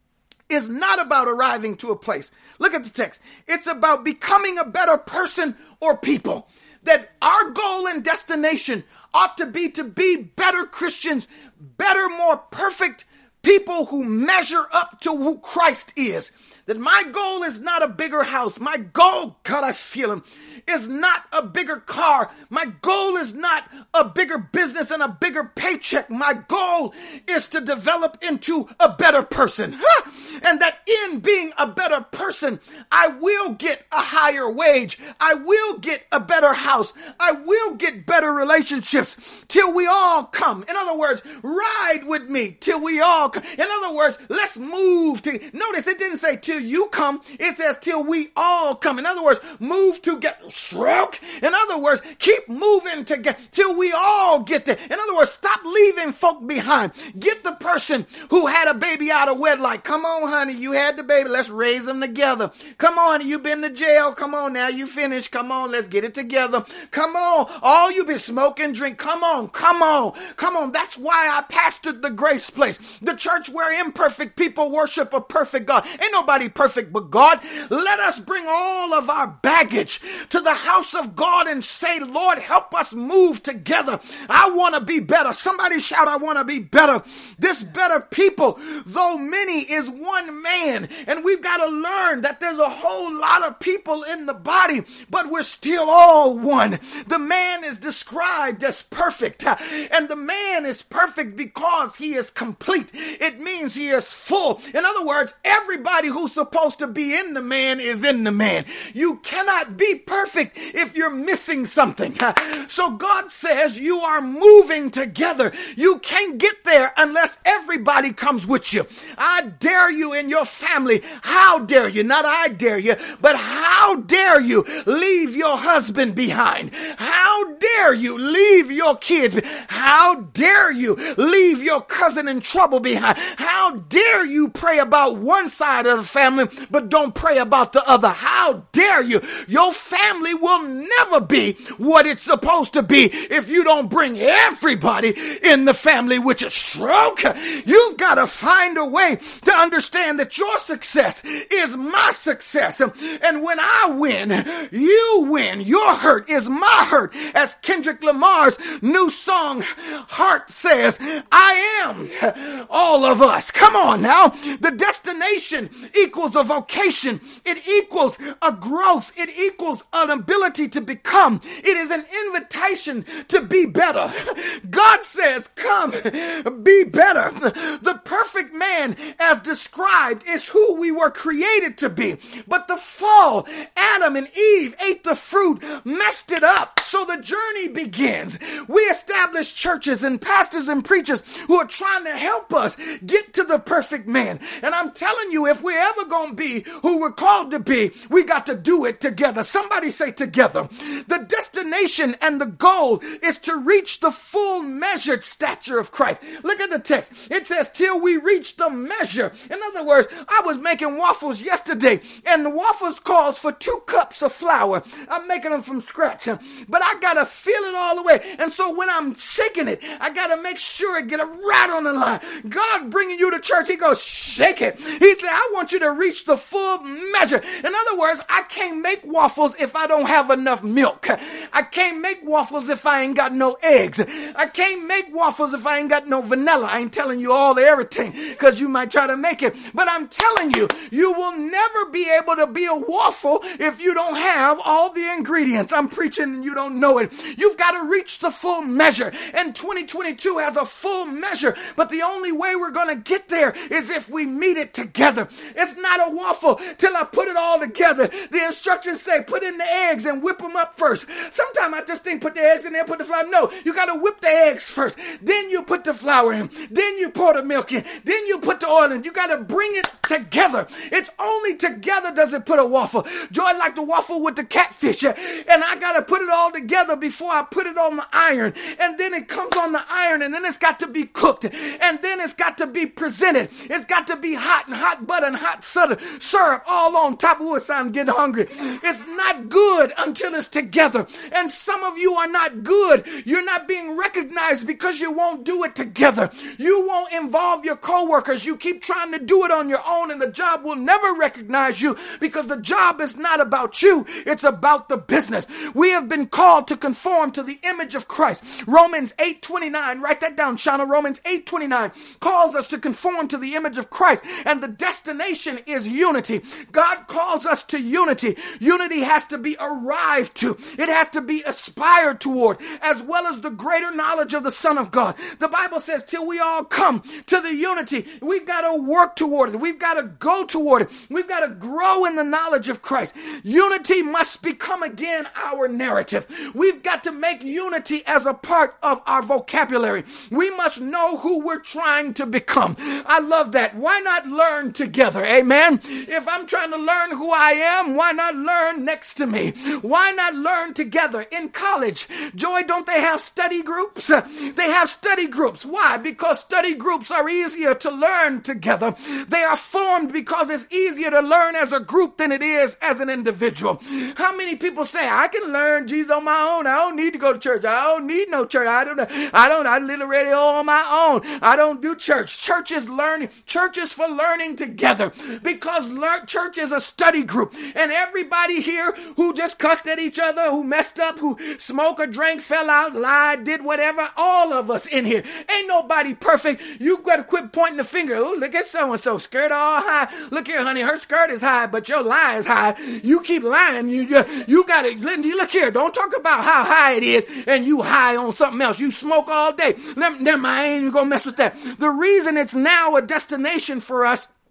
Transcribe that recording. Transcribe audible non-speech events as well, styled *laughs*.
is not about arriving to a place. Look at the text. It's about becoming a better person or people. That our goal and destination ought to be to be better Christians, better, more perfect people who measure up to who Christ is. That my goal is not a bigger house. My goal, God, I feel him, is not a bigger car. My goal is not a bigger business and a bigger paycheck. My goal is to develop into a better person. And that in being a better person, I will get a higher wage. I will get a better house. I will get better relationships till we all come. In other words, ride with me till we all come. In other words, let's move to, notice it didn't say till you come. It says till we all come. In other words, move to get stroke. In other words, keep moving to get till we all get there. In other words, stop leaving folk behind. Get the person who had a baby out of wedlock. Come on, honey, you had the baby. Let's raise them together. Come on, you been to jail. Come on, now you finished. Come on, let's get it together. Come on, all you been smoking, drink. Come on, come on, come on. That's why I pastored the grace place, the church where imperfect people worship a perfect God. Ain't nobody everybody perfect, but God, let us bring all of our baggage to the house of God and say, Lord, help us move together. I want to be better. Somebody shout, I want to be better. This better people, though many is one man. And we've got to learn that there's a whole lot of people in the body, but we're still all one. The man is described as perfect and the man is perfect because he is complete. It means he is full. In other words, everybody supposed to be in the man is in the man. You cannot be perfect if you're missing something. *laughs* So God says you are moving together. You can't get there unless everybody comes with you. I dare you in your family. How dare you? Not I dare you, but how dare you leave your husband behind? How dare you leave your kid? How dare you leave your cousin in trouble behind? How dare you pray about one side of the family, but don't pray about the other? How dare you? Your family will never be what it's supposed to be if you don't bring everybody in the family with a Stroke. You've got to find a way to understand that your success is my success. And when I win, you win. Your hurt is my hurt. As Kendrick Lamar's new song, Heart says, I am all of us. Come on now. The destination equals a vocation. It equals a growth. It equals an ability to become. It is an invitation to be better. God says, come, be better. The perfect man as described is who we were created to be. But the fall, Adam and Eve ate the fruit, messed it up. So the journey begins. We establish churches and pastors and preachers who are trying to help us get to the perfect man. And I'm telling you, if we're ever going to be who we're called to be, we got to do it together. Somebody say together. The destination and the goal is to reach the full measured stature of Christ. Look at the text. It says, till we reach the measure. In other words, I was making waffles yesterday and the waffles calls for two cups of flour. I'm making them from scratch, but I got to feel it all the way. And so when I'm shaking it, I got to make sure it get a right on the line. God bringing you to church, he goes, shake it. He said, I want you to reach the full measure. In other words, I can't make waffles if I don't have enough milk. I can't make waffles if I ain't got no eggs. I can't make waffles if I ain't got no vanilla. I ain't telling you all everything because you might try to make it. But I'm telling you, you will never be able to be a waffle if you don't have all the ingredients. I'm preaching and you don't know it. You've got to reach the full measure. And 2022 has a full measure. But the only way we're going to get there is if we meet it together. It's not a waffle till I put it all together. The instructions say put in the eggs and whip them up first. Sometimes I just think put the eggs in there, put the flour. No, you got to whip the eggs first. Then you put the flour in. Then you pour the milk in. Then you put the oil in. You got to bring it together. It's only together does it put a waffle. Joy like the waffle with the catfish. And I got to put it all together before I put it on the iron. And then it comes on the iron and then it's got to be cooked. And then it's got to be presented. It's got to be hot and hot butter and hot syrup all on top of it. I'm getting hungry. It's not good until it's together. And some of you are not good. You're not being recognized because you won't do it together. You won't involve your coworkers. You keep trying to do it on your own and the job will never recognize you because the job is not about you. It's about the business. We have been called to conform to the image of Christ. Romans 8:29, write that down, Shauna. Romans 8:29 calls us to conform to the image of Christ and the destination is unity. God calls us to unity. Unity has to be arrived to. It has to be aspired toward as well as the greater knowledge of the Son of God. The Bible says till we all come to the unity, we've got to work toward it. We've got to go toward it. We've got to grow in the knowledge of Christ. Unity must become again our narrative. We've got to make unity as a part of our vocabulary. We must know who we're trying to become. I love that. Why not learn together? Amen. If I'm trying to learn who I am, why not learn next to me? Why not learn together in college? Joy, don't they have study groups? They have study groups. Why? Because study groups are easier to learn together. They are formed because it's easier to learn as a group than it is as an individual. How many people say, I can learn Jesus on my own. I don't need to go to church. I don't need no church. I don't, I don't, I little radio on my own. I don't do church. Church is learning. Church is for learning together because church is a study group. And everybody here who just cussed at each other, who messed up, who smoked or drank, fell out, lied, did whatever, all of us in here. Ain't nobody perfect. You gotta quit pointing the finger. Oh, look at so and so, skirt all high. Look here, honey, her skirt is high, but your lie is high. You keep lying. You you, you gotta look here. Don't talk about how high it is and you high on something else. You smoke all day. Mind, I ain't even gonna mess with that. The reason it's now a destination for us